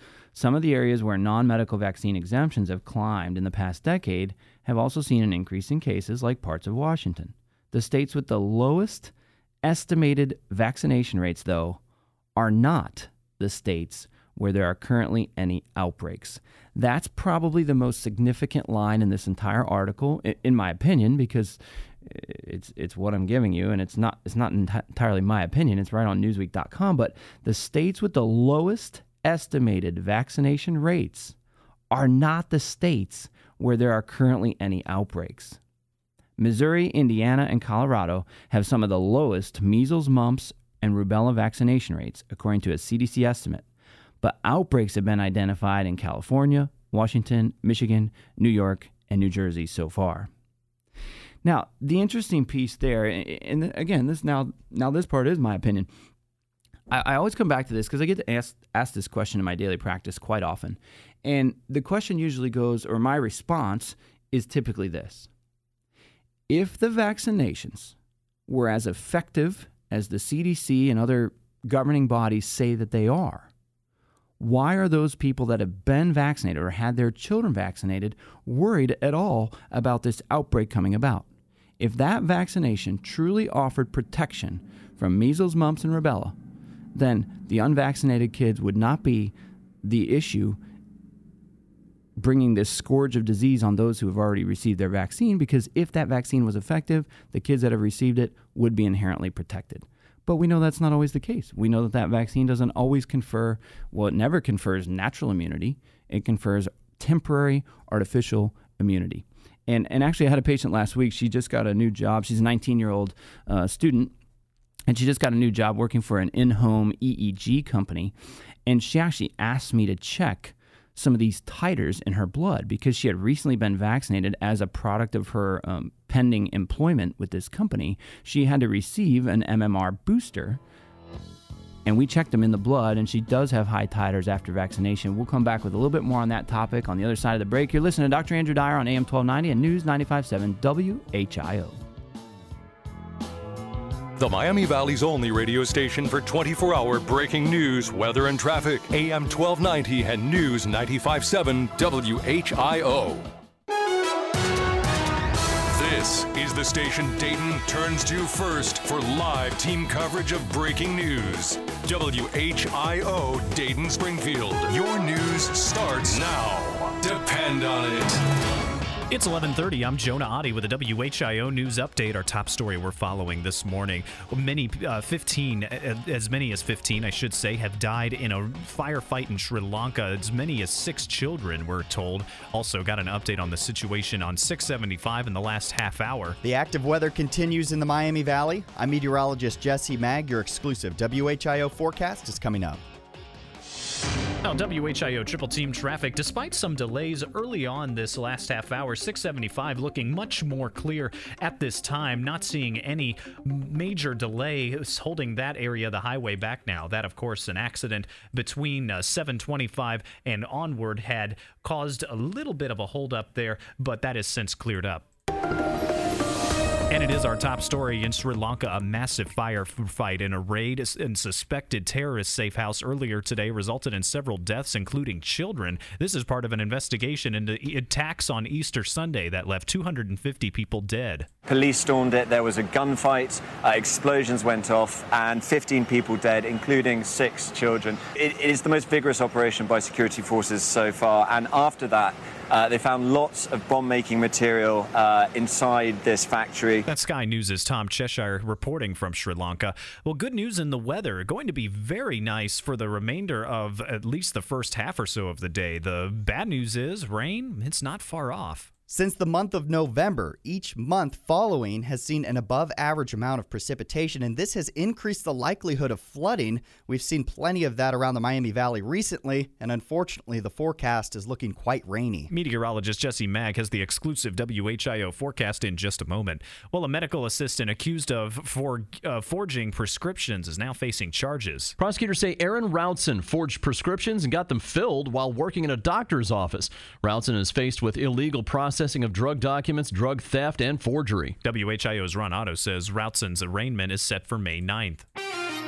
Some of the areas where non medical vaccine exemptions have climbed in the past decade have also seen an increase in cases, like parts of Washington. The states with the lowest estimated vaccination rates, though, are not the states where there are currently any outbreaks. That's probably the most significant line in this entire article, in my opinion, because uh, it's it's what I'm giving you, and it's not it's not entirely my opinion. It's right on Newsweek.com. But the states with the lowest estimated vaccination rates are not the states where there are currently any outbreaks. Missouri, Indiana, and Colorado have some of the lowest measles, mumps, and rubella vaccination rates, according to a CDC estimate. But outbreaks have been identified in California, Washington, Michigan, New York, and New Jersey so far. Now, the interesting piece there, and again, this now now this part is my opinion. I, I always come back to this because I get to ask ask this question in my daily practice quite often, and the question usually goes, or my response is typically this: If the vaccinations were as effective as the CDC and other governing bodies say that they are, why are those people that have been vaccinated or had their children vaccinated worried at all about this outbreak coming about? If that vaccination truly offered protection from measles, mumps, and rubella, then the unvaccinated kids would not be the issue bringing this scourge of disease on those who have already received their vaccine because if that vaccine was effective, the kids that have received it would be inherently protected. But we know that's not always the case. We know that that vaccine doesn't always confer, well, it never confers natural immunity, it confers temporary artificial immunity. And, and actually, I had a patient last week. She just got a new job. She's a 19 year old uh, student, and she just got a new job working for an in home EEG company. And she actually asked me to check some of these titers in her blood because she had recently been vaccinated as a product of her um, pending employment with this company. She had to receive an MMR booster and we checked them in the blood, and she does have high titers after vaccination. We'll come back with a little bit more on that topic on the other side of the break. You're listening to Dr. Andrew Dyer on AM 1290 and News 95.7 WHIO. The Miami Valley's only radio station for 24 hour breaking news, weather, and traffic. AM 1290 and News 95.7 WHIO. This is the station Dayton turns to first for live team coverage of breaking news. WHIO Dayton Springfield. Your news starts now. Depend on it. It's 11:30. I'm Jonah Adi with a WHIO news update. Our top story we're following this morning: many, uh, 15, as many as 15, I should say, have died in a firefight in Sri Lanka. As many as six children, we're told. Also, got an update on the situation on 675 in the last half hour. The active weather continues in the Miami Valley. I'm meteorologist Jesse Mag. Your exclusive WHIO forecast is coming up. Now, WHIO triple team traffic, despite some delays early on this last half hour, 675 looking much more clear at this time. Not seeing any major delay holding that area of the highway back now. That, of course, an accident between uh, 725 and onward had caused a little bit of a holdup there, but that has since cleared up. And it is our top story in Sri Lanka. A massive firefight in a raid in suspected terrorist safe house earlier today resulted in several deaths, including children. This is part of an investigation into attacks on Easter Sunday that left 250 people dead. Police stormed it. There was a gunfight. Uh, explosions went off, and 15 people dead, including six children. it, it is the most vigorous operation by security forces so far. And after that, uh, they found lots of bomb making material uh, inside this factory. That Sky News' Tom Cheshire reporting from Sri Lanka. Well, good news in the weather. Going to be very nice for the remainder of at least the first half or so of the day. The bad news is rain, it's not far off. Since the month of November, each month following has seen an above average amount of precipitation, and this has increased the likelihood of flooding. We've seen plenty of that around the Miami Valley recently, and unfortunately, the forecast is looking quite rainy. Meteorologist Jesse Mag has the exclusive WHIO forecast in just a moment. Well, a medical assistant accused of for, uh, forging prescriptions is now facing charges. Prosecutors say Aaron Routson forged prescriptions and got them filled while working in a doctor's office. Routson is faced with illegal processing processing of drug documents, drug theft, and forgery. WHIO's Ron Otto says Routson's arraignment is set for May 9th.